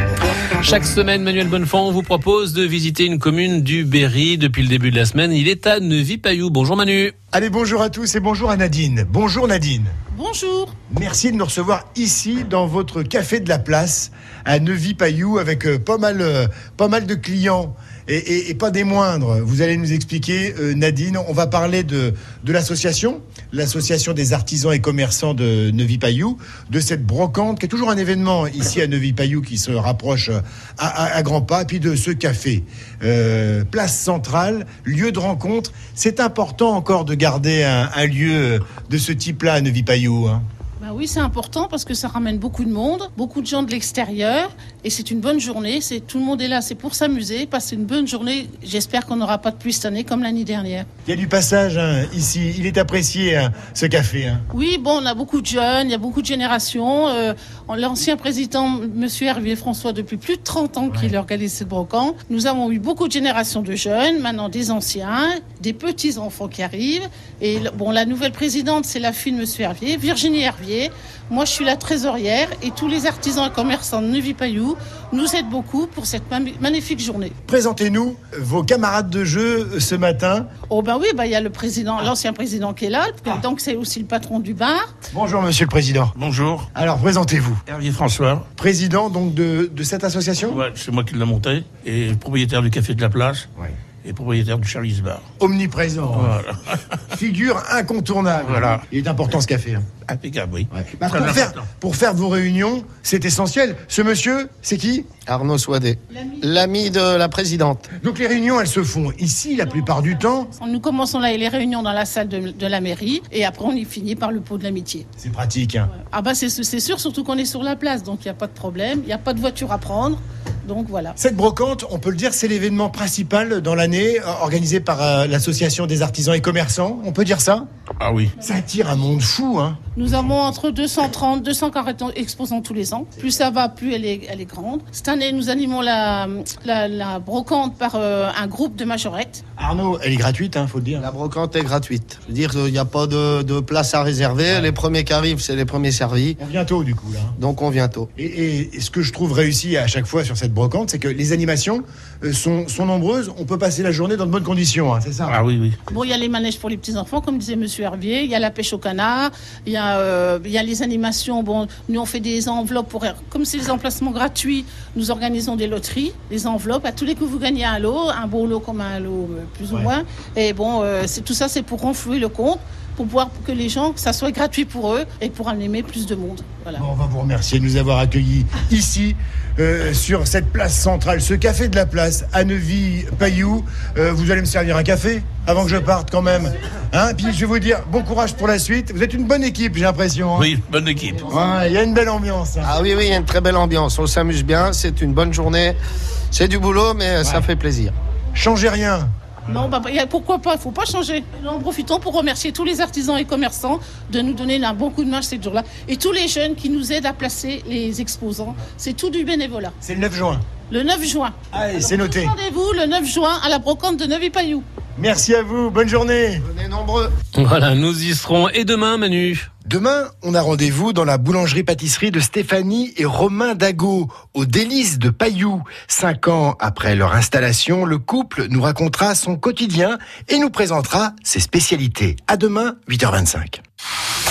Chaque semaine, Manuel Bonnefond vous propose de visiter une commune du Berry. Depuis le début de la semaine, il est à Neuvy-Payou. Bonjour Manu. Allez, bonjour à tous et bonjour à Nadine. Bonjour Nadine. Bonjour. Merci de nous recevoir ici dans votre café de la place à Neuvy-Payou avec euh, pas mal, euh, pas mal de clients et, et- et pas des moindres. Vous allez nous expliquer, euh, Nadine, on va parler de, de l'association, l'association des artisans et commerçants de Neuvy-Payou, de cette brocante qui est toujours un événement ici à Neuvy-Payou qui se rapproche euh, à, à- à grands pas, puis de ce café. Euh, place centrale, lieu de rencontre. C'est important encore de garder un, un lieu de ce type-là à Neuvy-Payou. hein. Bah oui, c'est important parce que ça ramène beaucoup de monde, beaucoup de gens de l'extérieur, et c'est une bonne journée. C'est tout le monde est là, c'est pour s'amuser, passer une bonne journée. J'espère qu'on n'aura pas de pluie cette année comme l'année dernière. Il y a du passage hein, ici, il est apprécié hein, ce café. hein. Oui, bon, on a beaucoup de jeunes, il y a beaucoup de générations. Euh, L'ancien président, Monsieur Hervé François, depuis plus de 30 ans qu'il organise cette brocante, nous avons eu beaucoup de générations de jeunes, maintenant des anciens, des petits enfants qui arrivent. Et le- bon, la nouvelle présidente, c'est la fille de Monsieur Hervier, Virginie Hervier. Moi, je suis la trésorière et tous les artisans et commerçants de Neuvy-Payou nous aident beaucoup pour cette mam- magnifique journée. Présentez-nous vos camarades de jeu euh, ce matin. Oh ben oui, ben, il y a le président, l'ancien président qui est là, donc c'est aussi le patron du bar. Bonjour Monsieur le Président. Bonjour, Alors présentez-vous. Hervé François. Président donc de, de cette association Ouais, c'est moi qui l'ai monté et propriétaire du Café de la Place Ouais. et propriétaire du Charlie's Bar. Omniprésent. Voilà, Figure incontournable. Voilà. Il est important ce café. hein. impeccable, oui. Bah, Très pour, bien. faire, pour faire vos réunions, c'est essentiel. Ce monsieur, c'est qui Arnaud Soidet, l'ami de la présidente. Donc les réunions, elles se font ici la plupart du temps. Nous commençons là les réunions dans la salle de, de la mairie et après on y finit par le pot de l'amitié. C'est pratique. hein. Ah bah c'est c'est sûr, surtout qu'on est sur la place, donc il n'y a pas de problème, il n'y a pas de voiture à prendre, donc voilà. Cette brocante, on peut le dire, c'est l'événement principal dans l'année euh, organisé par euh, l'association des artisans et commerçants. On peut dire ça Ah oui, Ça attire un monde fou, hein Nous avons entre 230 240 exposants tous les ans. Plus ça va, plus elle est, elle est grande. Cette année, nous animons la, la, la brocante par euh, un groupe de majorettes. Arnaud, elle est gratuite, hein, faut le dire. La brocante est gratuite. Je veux dire qu'il n'y a pas de, de place à réserver. Les premiers qui arrivent, c'est les premiers servis. On vient tôt, du coup, là. Donc on vient tôt. Et, et- et ce que je trouve réussi à chaque fois sur cette brocante, c'est que les animations euh, sont, sont nombreuses. On peut passer la journée dans de bonnes conditions, hein, c'est ça ah oui, oui. Bon, il y a les manèges pour les petits-enfants, comme disait Monsieur Hervier, il y a la pêche au canard, il y a, euh, il y a les animations. Bon, nous, on fait des enveloppes pour. Comme c'est des emplacements gratuits, nous organisons des loteries, des enveloppes. À tous les coups, vous gagnez un lot, un beau lot comme un lot, euh, plus ou Ouais. moins. Et bon, euh, c'est tout ça, c'est pour renflouer le compte, pour pouvoir que les gens, que ça soit gratuit pour eux et pour animer plus de monde. Voilà. Bon, on va vous remercier de nous avoir accueillis ici, euh, sur cette place centrale, ce café de la place, à Neuvy-Payou. Euh, vous allez me servir un café avant que je parte quand même. Hein Puis je vais vous dire bon courage pour la suite. Vous êtes une bonne équipe, j'ai l'impression. hein. Oui, bonne équipe. Ouais, Il y a une belle ambiance. hein. Ah oui, oui, il y a une très belle ambiance. On s'amuse bien. C'est une bonne journée. C'est du boulot, mais ça fait plaisir. Changez rien. Non, bah, bah, y a- pourquoi pas, il faut pas changer. Nous en profitons pour remercier tous les artisans et commerçants de nous donner un bon coup de main ces jours-là. Et tous les jeunes qui nous aident à placer les exposants. C'est tout du bénévolat. C'est le 9 juin. Le 9 juin. Allez, c'est noté. Rendez-vous le 9 juin à la brocante de Neuvy-Payou. Merci à vous. Bonne journée. On est nombreux. Voilà, nous y serons. Et demain, Manu Demain, on a rendez-vous dans la boulangerie-pâtisserie de Stéphanie et Romain Dago, au délice de Payou. Cinq ans après leur installation, le couple nous racontera son quotidien et nous présentera ses spécialités. À demain, 8h25.